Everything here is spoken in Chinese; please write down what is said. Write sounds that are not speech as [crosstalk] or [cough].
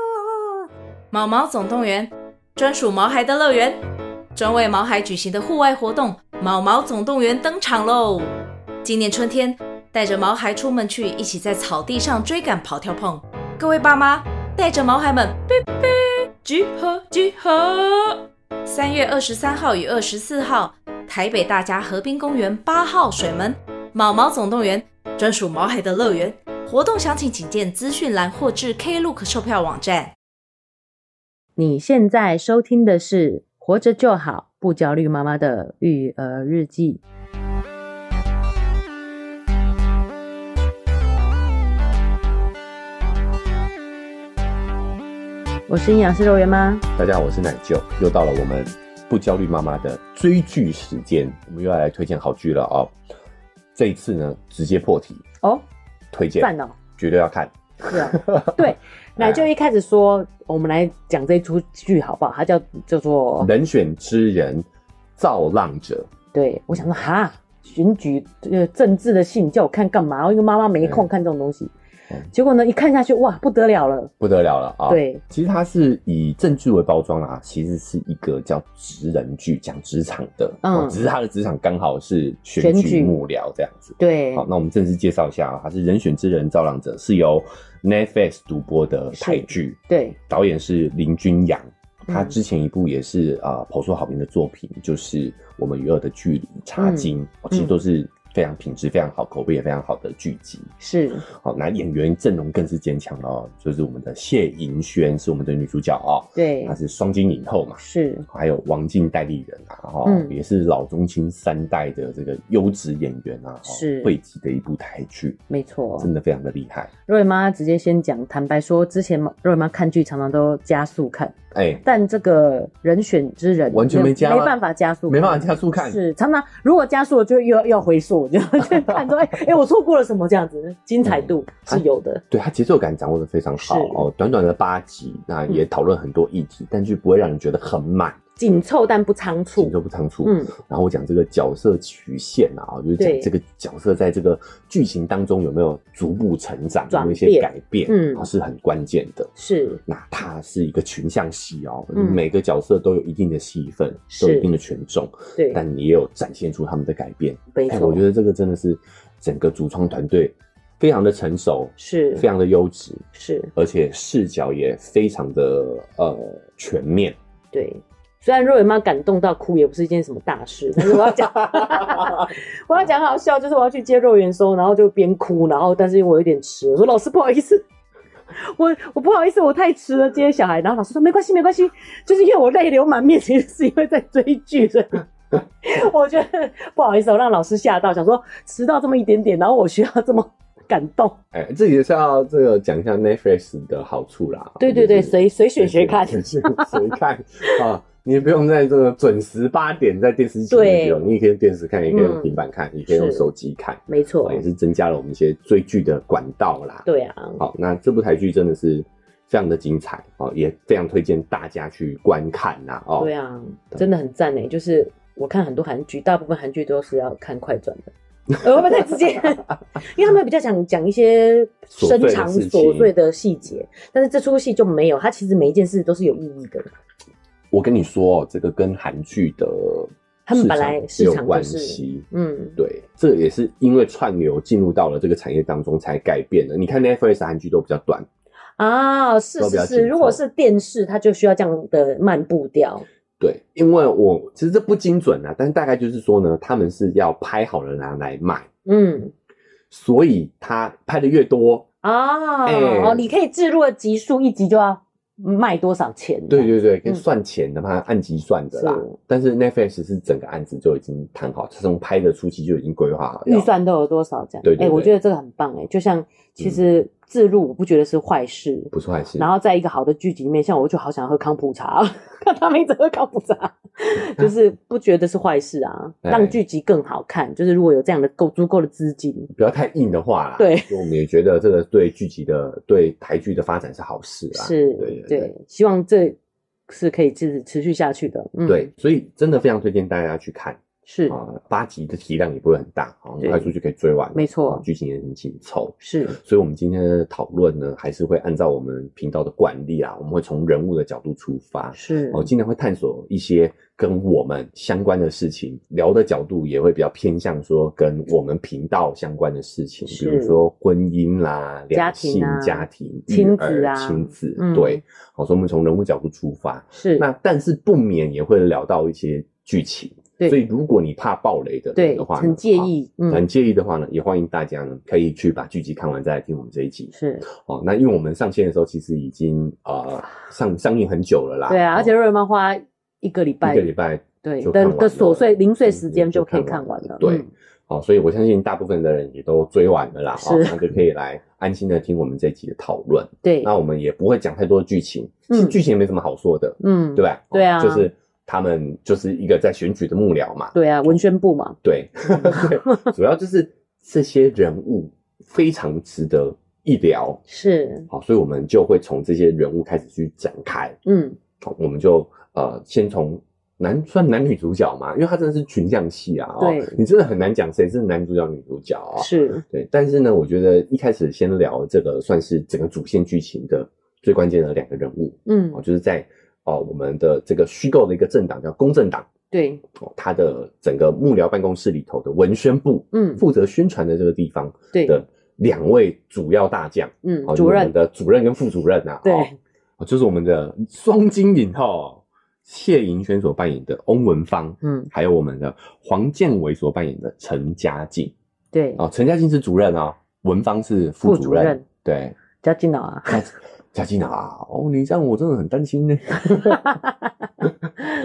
毛毛总动员》，专属毛孩的乐园，专为毛孩举行的户外活动“毛毛总动员”登场喽！今年春天，带着毛孩出门去，一起在草地上追赶跑跳碰。各位爸妈，带着毛孩们，哔哔，集合集合！三月二十三号与二十四号，台北大家河滨公园八号水门“毛毛总动员”专属毛孩的乐园。活动详情请见资讯栏或至 Klook 售票网站。你现在收听的是《活着就好，不焦虑妈妈的育儿日记》。我是营养师肉圆妈，大家好，我是奶舅，又到了我们不焦虑妈妈的追剧时间，我们又要来推荐好剧了哦。这一次呢，直接破题哦，推荐，赞哦，绝对要看。是哦，对，奶舅一开始说，我们来讲这一出剧好不好？它叫叫做人选之人，造浪者，对，我想说哈，选举呃政治的戏，你叫我看干嘛？因为妈妈没空嗯看这种东西嗯。结果呢，一看下去，哇，不得了了，不得了了啊、，对，其实它是以政治为包装啦，其实是一个叫职人剧，讲职场的，嗯哦只是他的职场刚好是选选举举幕僚这样子。对好，，那我们正式介绍一下啊，它是《人选之人造浪者》，是由 Netflix 独播的台剧，对，导演是林君阳，嗯他之前一部也是啊颇受好评的作品，就是《我们与恶的距离》《茶嗯经》哦其实都是非常品质非常好、口碑也非常好的剧集。是，好，那演员阵容更是坚强哦，就是我们的谢盈萱是我们的女主角哦，对她，是双金影后嘛。是，还有王静代理人啊，哈、嗯也是老中青三代的这个优质演员啊，齁是汇集的一部台剧，没错。真的非常的厉害。瑞妈直接先讲，坦白说，之前瑞妈看剧常常都加速看，哎、但这个人选之人完全没加啊没办法加速，没办法加速看是常常如果加速了就又要要回溯，我就 [laughs] 就看说，哎、哎、我错过了什么这样子，精彩嗯度哎是有的，对它节奏感掌握的非常好是嗯哦，短短的八集，那也讨论很多议题，但是不会让人觉得很满，紧凑但不仓促紧，凑不仓促。嗯，然后我讲这个角色曲线啊，就是对讲这个角色在这个剧情当中有没有逐步成长，有转没有一变些改变，嗯啊是很关键的。是那它是一个群像戏哦，嗯每个角色都有一定的戏份，是都有一定的权重，对，但也有展现出他们的改变。没哎，错，我觉得这个真的是整个主创团队非常的成熟，是非常的优质，是，而且视角也非常的呃全面。对。虽然若雨妈感动到哭也不是一件什么大事，但是我要 [laughs] 讲，我要讲好笑，就是我要去接肉圆收，然后就边哭，然后但是我有点迟，我说老师不好意思， [laughs] 我我不好意思，我太迟了接小孩，然后老师说没关系没关系，就是因为我泪流满面， [laughs] 其实是因为在追剧，所以我觉得不好意思，我让老师吓到，想说迟到这么一点点，然后我需要这么感动，哎、这也是要这个讲一下 Netflix 的好处啦。对对对，就是随随选随看， [laughs] 随选随看 [laughs] 啊。你不用在这个准时八点在电视机对里有，你也可以用电视看，也可以嗯用平板看，也可以用是手机看，没错哦，也是增加了我们一些追剧的管道啦。对啊，好，那这部台剧真的是非常的精彩哦，也非常推荐大家去观看呐、哦。对啊，真的很赞呢。就是我看很多韩剧，大部分韩剧都是要看快 [laughs] 转的。呃，我们太直接， [laughs] 因为他们比较想讲一些深藏琐碎的事情琐碎的细节，但是这出戏就没有。它其实每一件事都是有意义的，我跟你说哦，这个跟韩剧的他们本来市有场关就是系。嗯，对，这也是因为串流进入到了这个产业当中才改变的。你看 Netflix 韩剧都比较短，啊，是都比是较紧是，凑如果是电视，它就需要这样的慢步调，对，因为我其实这不精准啊，但大概就是说呢，他们是要拍好了拿来卖，嗯所以他拍的越多，啊，哎哦，你可以置入的集数一集就要卖多少钱？对对对，跟嗯算钱的嘛，按集算的啦是。但是 Netflix 是整个案子就已经谈好，他从拍的初期就已经规划好要预算都有多少这样。对对嗯哎、我对觉得这个很棒哎、就像其实自入我不觉得是坏事。不是坏事。然后在一个好的剧集里面，像我就好想喝康普茶， [laughs] 看他们一直喝康普 [laughs] 茶，就是不觉得是坏事啊，哎让剧集更好看。就是如果有这样的够足够的资金，不要太硬的话啦，对所以我们也觉得这个对剧集的、对台剧的发展是好事啦。是啊对对对希望这是可以持持续下去的。嗯、对，所以真的非常推荐大家去看是啊、八集的体量也不会很大啊，很对快速就可以追完了，没错啊剧情也很紧凑。是，所以，我们今天的讨论呢，还是会按照我们频道的惯例啊，我们会从人物的角度出发，是我尽量哦会探索一些跟我们相关的事情，聊的角度也会比较偏向说跟我们频道相关的事情，比是如说婚姻啦、家两性庭啊、家庭、亲育子儿啊亲子，嗯对。好，所以我们从人物角度出发，是，那但是不免也会聊到一些剧情，对所以如果你怕暴雷的人对的话，很介。意，很嗯，介意的话呢，也欢迎大家呢可以去把剧集看完再来听我们这一集是哦。那因为我们上线的时候其实已经呃上上映很久了啦，对啊，而且哦瑞妈花一个礼拜一个，礼拜对就的看完的了琐碎零碎时嗯间就可以看看完了，对嗯，好、所以我相信大部分的人也都追完了啦，哦是，那就可以来安心的听我们这一集的讨论。对，那我们也不会讲太多的剧情，嗯其实剧情也没什么好说的，嗯，对吧？哦对啊就是他们就是一个在选举的幕僚嘛，对啊，文宣部嘛， [laughs] 对，对主要就是这些人物非常值得一聊。是，好，所以我们就会从这些人物开始去展开。嗯，好，我们就呃先从男算男女主角嘛，因为他真的是群像戏啊、哦，对你真的很难讲谁是男主角女主角啊、是对，但是呢，我觉得一开始先聊这个算是整个主线剧情的最关键的两个人物哦，嗯，就是在哦、我们的这个虚构的一个政党叫公正党对，哦，它的整个幕僚办公室里头的文宣部嗯，负责宣传的这个地方对，的两位主要大将嗯，哦，主就是我任们，的主任跟副主任呐、啊，哦对，哦，就是我们的双金影后谢盈萱所扮演的翁文芳，嗯，还有我们的黄建伟所扮演的陈嘉静。对，哦，陈嘉静是主任啊、文芳是副副主主任。任对，加进脑啊，嘉嘉静啊，哦，你这样我真的很担心呢。